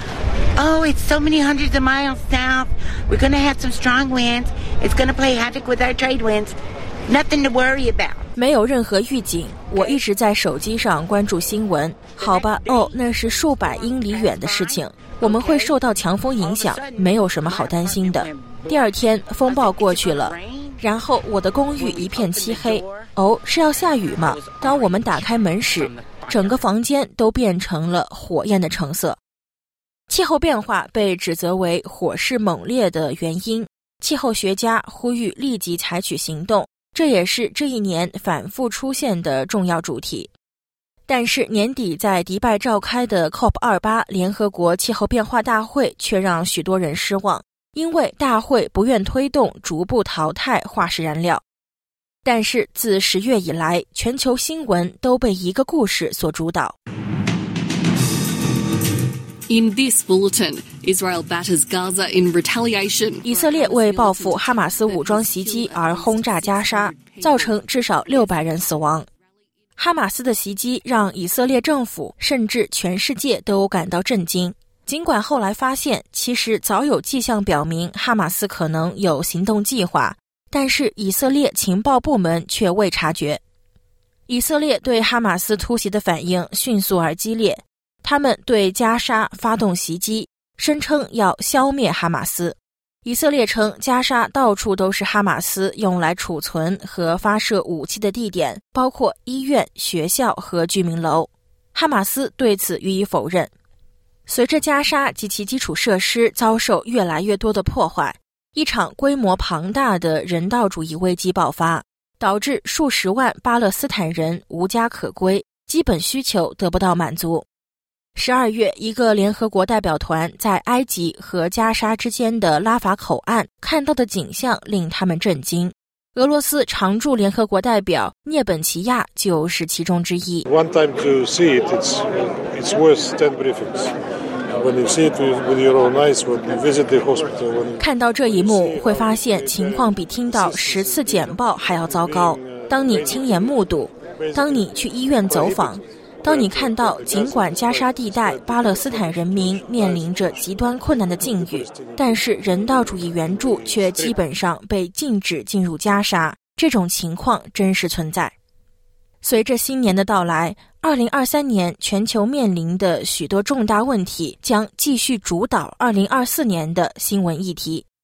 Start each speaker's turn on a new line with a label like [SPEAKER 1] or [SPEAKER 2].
[SPEAKER 1] Oh, it's so many hundreds of miles south. We're going to have some strong winds. It's going to play havoc with our trade winds. Nothing to worry about.
[SPEAKER 2] 没有任何预警。我一直在手机上关注新闻。好吧，哦，那是数百英里远的事情。我们会受到强风影响，没有什么好担心的。第二天，风暴过去了，然后我的公寓一片漆黑。哦，是要下雨吗？当我们打开门时，整个房间都变成了火焰的橙色。气候变化被指责为火势猛烈的原因，气候学家呼吁立即采取行动，这也是这一年反复出现的重要主题。但是年底在迪拜召开的 COP 二八联合国气候变化大会却让许多人失望，因为大会不愿推动逐步淘汰化石燃料。但是自十月以来，全球新闻都被一个故事所主导。
[SPEAKER 3] In this bulletin, Israel batters Gaza in retaliation.
[SPEAKER 2] 以色列为报复哈马斯武装袭击而轰炸加沙，造成至少六百人死亡。哈马斯的袭击让以色列政府甚至全世界都感到震惊。尽管后来发现，其实早有迹象表明哈马斯可能有行动计划，但是以色列情报部门却未察觉。以色列对哈马斯突袭的反应迅速而激烈。他们对加沙发动袭击，声称要消灭哈马斯。以色列称，加沙到处都是哈马斯用来储存和发射武器的地点，包括医院、学校和居民楼。哈马斯对此予以否认。随着加沙及其基础设施遭受越来越多的破坏，一场规模庞大的人道主义危机爆发，导致数十万巴勒斯坦人无家可归，基本需求得不到满足。十二月，一个联合国代表团在埃及和加沙之间的拉法口岸看到的景象令他们震惊。俄罗斯常驻联合国代表涅本齐亚就是其中之一。
[SPEAKER 4] One time to see it, it's it's worth ten briefings. When you see it with your own eyes, when you visit the hospital,
[SPEAKER 2] 看到这一幕，会发现情况比听到十次简报还要糟糕。当你亲眼目睹，当你去医院走访。当你看到，尽管加沙地带巴勒斯坦人民面临着极端困难的境遇，但是人道主义援助却基本上被禁止进入加沙，这种情况真实存在。随着新年的到来，二零二三年全球面临的许多重大问题将继续主导二零二四年的新闻议题。